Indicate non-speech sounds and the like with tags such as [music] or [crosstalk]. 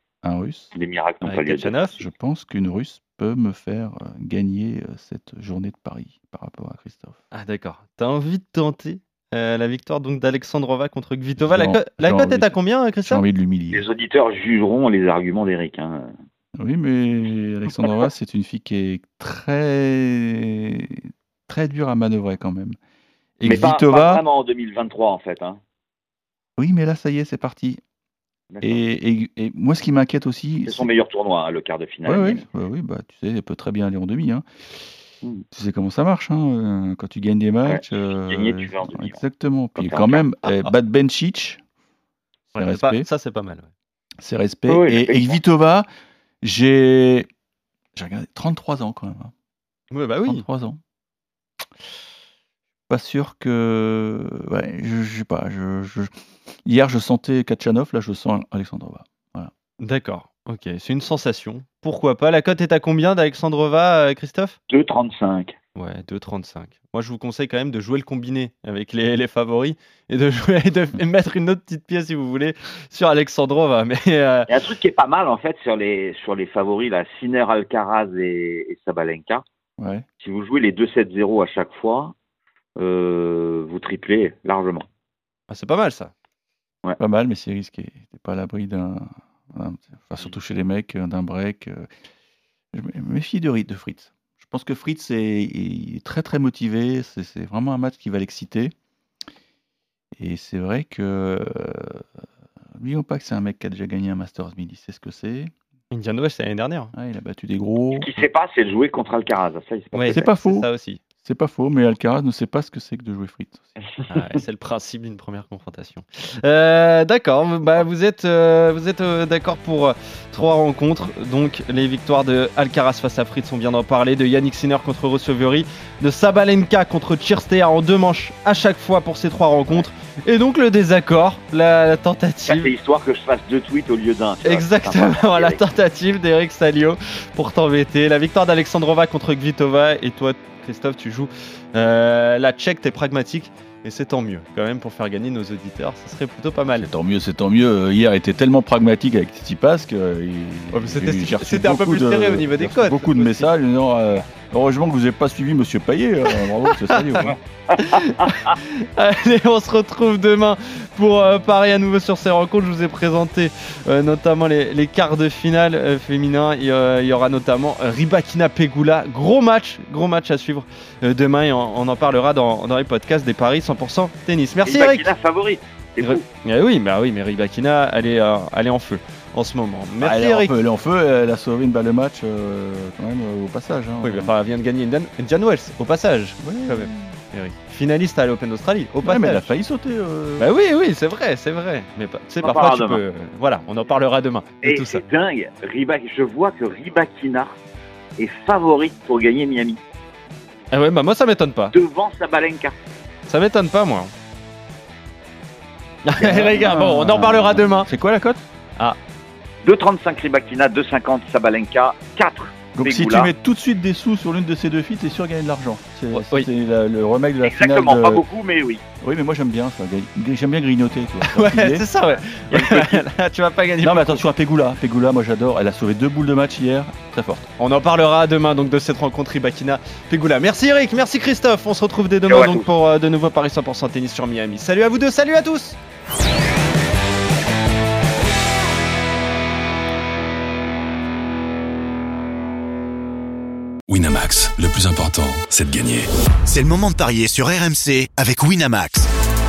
un Russe, Les miracles n'ont pas lieu. je pense qu'une Russe peut me faire euh, gagner euh, cette journée de Paris par rapport à Christophe. Ah, d'accord. T'as envie de tenter euh, la victoire donc d'Alexandrova contre Kvitova. La, J'ai co- en- la j'ai cote est à combien, J'ai Christian envie de l'humilier. Les auditeurs jugeront les arguments d'Eric. Hein. Oui, mais Alexandrova, c'est une fille qui est très très dure à manœuvrer quand même. Et Mais pas, pas Kvitova, vraiment en 2023, en fait. Hein. oui, mais là, ça y est, c'est parti. Et, et- et moi, ce qui m'inquiète aussi, C'est son meilleur tournoi, hein, le quart de finale. Oui, oui, oui, oui, bah, tu sais, elle peut très bien aller en demi. Hein. Mm. Tu sais comment ça marche, hein, euh, quand tu gagnes des matchs. euh, gagner, tu vas en demi, ouais. Exactement. Puis quand même, eh, Ouais, c'est pas- respect. Ça, c'est pas mal. ouais. C'est respect. Oui, et, et effectivement. J'ai j'ai regardé 33 ans quand même. hein. Ouais, bah oui. 33 ans. Pas sûr que. Ouais, je, je sais pas. Je, je- Hier, je sentais Kachanov, là, je sens Alexandrova. D'accord. Ok, c'est une sensation. Pourquoi pas? La cote est à combien d'Alexandrova, euh, Christophe? 2,35. Ouais, 2,35. Moi, je vous conseille quand même de jouer le combiné avec les, les favoris et de jouer et [laughs] de et mettre une autre petite pièce, si vous voulez, sur Alexandrova. [laughs] Mais euh, Il y a un truc qui est pas mal, en fait, sur les, sur les favoris, là, Sinner, Alcaraz et, et Sabalenka. Ouais. Si vous jouez les 2-7-0 à chaque fois, euh, vous triplez largement. ah, c'est pas mal ça. Pas mal, mais c'est risqué. T'es pas à l'abri d'un. Enfin, surtout chez les mecs, euh, d'un break. Je me méfie de Fritz. Je pense que Fritz est, il est très très motivé. C'est c'est vraiment un match qui va l'exciter. Et c'est vrai que. euh, N'oublions pas que c'est un mec qui a déjà gagné un Masters 1000. Il sait ce que c'est. Indian c'est l'année dernière. Ah, il a battu des gros. Ce qu'il ne sait pas, c'est de jouer contre Alcaraz. Ça, il sait pas Ouais, ce que c'est pas faux. ça aussi. C'est pas faux, mais Alcaraz ne sait pas ce que c'est que de jouer frites. [laughs] Ah c'est le principe d'une première confrontation. Euh, d'accord, bah, vous êtes, euh, vous êtes euh, d'accord pour trois rencontres. Donc les victoires de Alcaraz face à Fritz, on vient d'en parler, de Yannick Sinner contre Rossoveri, de Sabalenka contre Chirstea en deux manches à chaque fois pour ces trois rencontres. Et donc le désaccord, la, tentative. c'est histoire que je fasse deux tweets au lieu d'un. Exactement, la tentative d'Eric Salio pour t'embêter. La victoire d'Alexandrova contre Gvitova et toi Christophe, tu joues euh, la tchèque, t'es pragmatique. Et c'est tant mieux, quand même, pour faire gagner nos auditeurs, ce serait plutôt pas mal. C'est tant mieux, c'est tant mieux. Hier était tellement pragmatique avec Tsitsipas que. Ouais, c'était un peu plus serré au niveau des codes. Beaucoup de messages. Non, euh, heureusement que vous n'avez pas suivi Monsieur Payet. Hein, bravo, c'est sérieux. Allez, on se retrouve demain pour euh, parier à nouveau sur ces rencontres. Je vous ai présenté euh, notamment les, quarts de finale euh, féminin. Il, y aura notamment Ribakina Pegula. Gros match, gros match à suivre demain et on, en parlera dans, les podcasts des paris 100% tennis. Merci Ribakina Eric. favori. Eh oui, bah oui, mais Ribakina, elle est, elle est en feu en ce moment. Merci elle Eric. elle est en feu, elle a sauvé une balle de match quand même au passage. Hein. Oui, enfin, elle vient de gagner Indian Wells au passage. Oui, quand même. Eric finaliste à l'Open d'Australie. Au mais elle a failli sauter. Euh. Bah oui, oui, c'est vrai, c'est vrai. Mais c'est parfois tu peux. Voilà, on en parlera demain. Et tout c'est dingue. je vois que Ribakina est favorite pour gagner Miami. Ah ouais, bah moi ça m'étonne pas. Devant Sabalenka. Ça m'étonne pas, moi. [laughs] Les gars, bon, on en parlera demain. C'est quoi la cote? Ah. 2,35 Ribakina, 2,50 Sabalenka, 4 donc si tu mets tout de suite des sous sur l'une de ces deux filles, t'es sûr de gagner de l'argent. C'est le remake de la finale. Exactement, pas beaucoup, mais oui. Oui, mais moi j'aime bien ça. J'aime bien grignoter. ouais, c'est ça, ouais. [laughs] tu vas pas gagner. Non, mais attention à Pegula. Pegula, moi j'adore. Elle a sauvé deux boules de match hier. Très forte. On en parlera demain donc de cette rencontre Ibakina Pegula. Merci Eric, merci Christophe. On se retrouve dès demain donc pour euh, de nouveau Paris 100% tennis sur Miami. Salut à vous deux, salut à tous. Winamax, le plus important, c'est de gagner. C'est le moment de parier sur RMC avec Winamax.